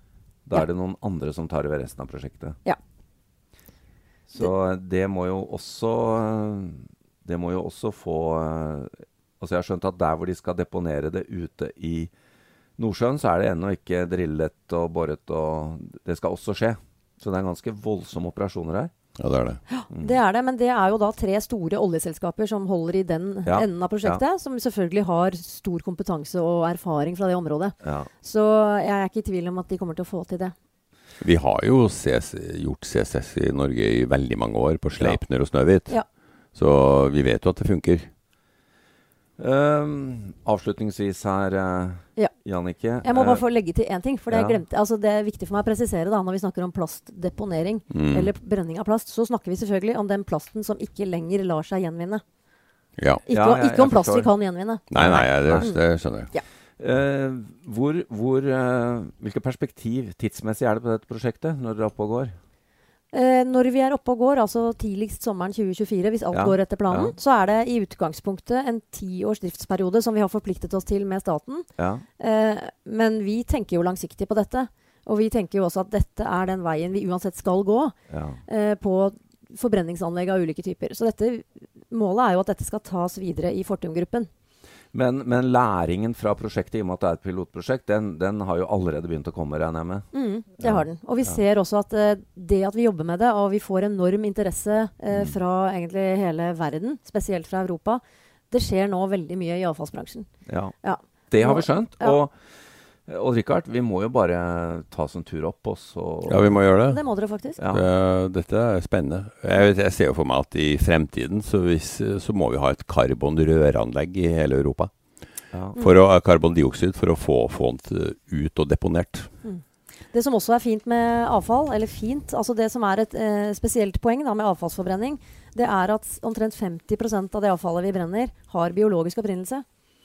Da Ja. er det noen andre som tar over resten av prosjektet. Ja. Så det må jo også eh, Det må jo også få eh, Altså jeg har skjønt at der hvor de skal deponere det ute i Nordsjøen, så er det ennå ikke drillet og boret og Det skal også skje. Så det er ganske voldsomme operasjoner her. Ja, det er det. Mm. Det er det, men det er jo da tre store oljeselskaper som holder i den Ja, enden av prosjektet, som selvfølgelig har stor kompetanse og erfaring fra det området. Ja. Så jeg er ikke i tvil om at de kommer til å få til det. Vi har jo CS, gjort CCS i Norge i veldig mange år, på Sleipner og Snøhvit. Ja. Så vi vet jo at det funker. Ehm, avslutningsvis her, eh, Ja. Jannicke. Jeg må bare eh, få legge til én ting, for det, ja. glemte, altså det er viktig for meg å presisere da, når vi snakker om plastdeponering Mm. Mm. eller brenning av plast, så snakker vi selvfølgelig om den plasten som ikke lenger lar seg gjenvinne. Ja. Ikke, Ja, jeg- ikke om jeg plast vi forstår. kan gjenvinne. Nei, nei, det, det skjønner jeg. eh, hvor, hvor, eh, hvilket perspektiv tidsmessig er det på dette prosjektet når dere er oppe og går? Eh, når vi er oppe og går, altså tidligst sommeren 2024, hvis alt Ja, går etter planen, ja. så er det i utgangspunktet en tiårs driftsperiode som vi har forpliktet oss til med staten. Ja. Eh, men vi tenker jo langsiktig på dette. Og vi tenker jo også at dette er den veien vi uansett skal gå ja. eh, på forbrenningsanlegg av ulike typer. Så dette, målet er jo at dette skal tas videre i Fortum-gruppen. Men, men læringen fra prosjektet, i og med at det er et pilotprosjekt, den, den har jo allerede begynt å komme, regner jeg med. Mm, det Ja. har den. Og vi ser også at eh, det at vi jobber med det, og vi får enorm interesse Mm. eh, fra egentlig hele verden, spesielt fra Europa, det skjer nå veldig mye i avfallsbransjen. Ja. Ja. Det har vi skjønt. Ja. Og, og Richard, vi må jo bare ta oss en tur opp, og så Ja, vi må gjøre det. Det må dere faktisk. Ja. Eh, Dette er spennende. Jeg, vet, jeg ser jo for meg at i fremtiden så, hvis, så må vi ha et karbonrøranlegg i hele Europa. Ja. For å, eh, karbondioksid for å få få den ut og deponert. Det som også er fint med avfall, eller fint, altså det som er et eh, spesielt poeng da, med avfallsforbrenning, det er at omtrent 50 av det avfallet vi brenner, har biologisk opprinnelse.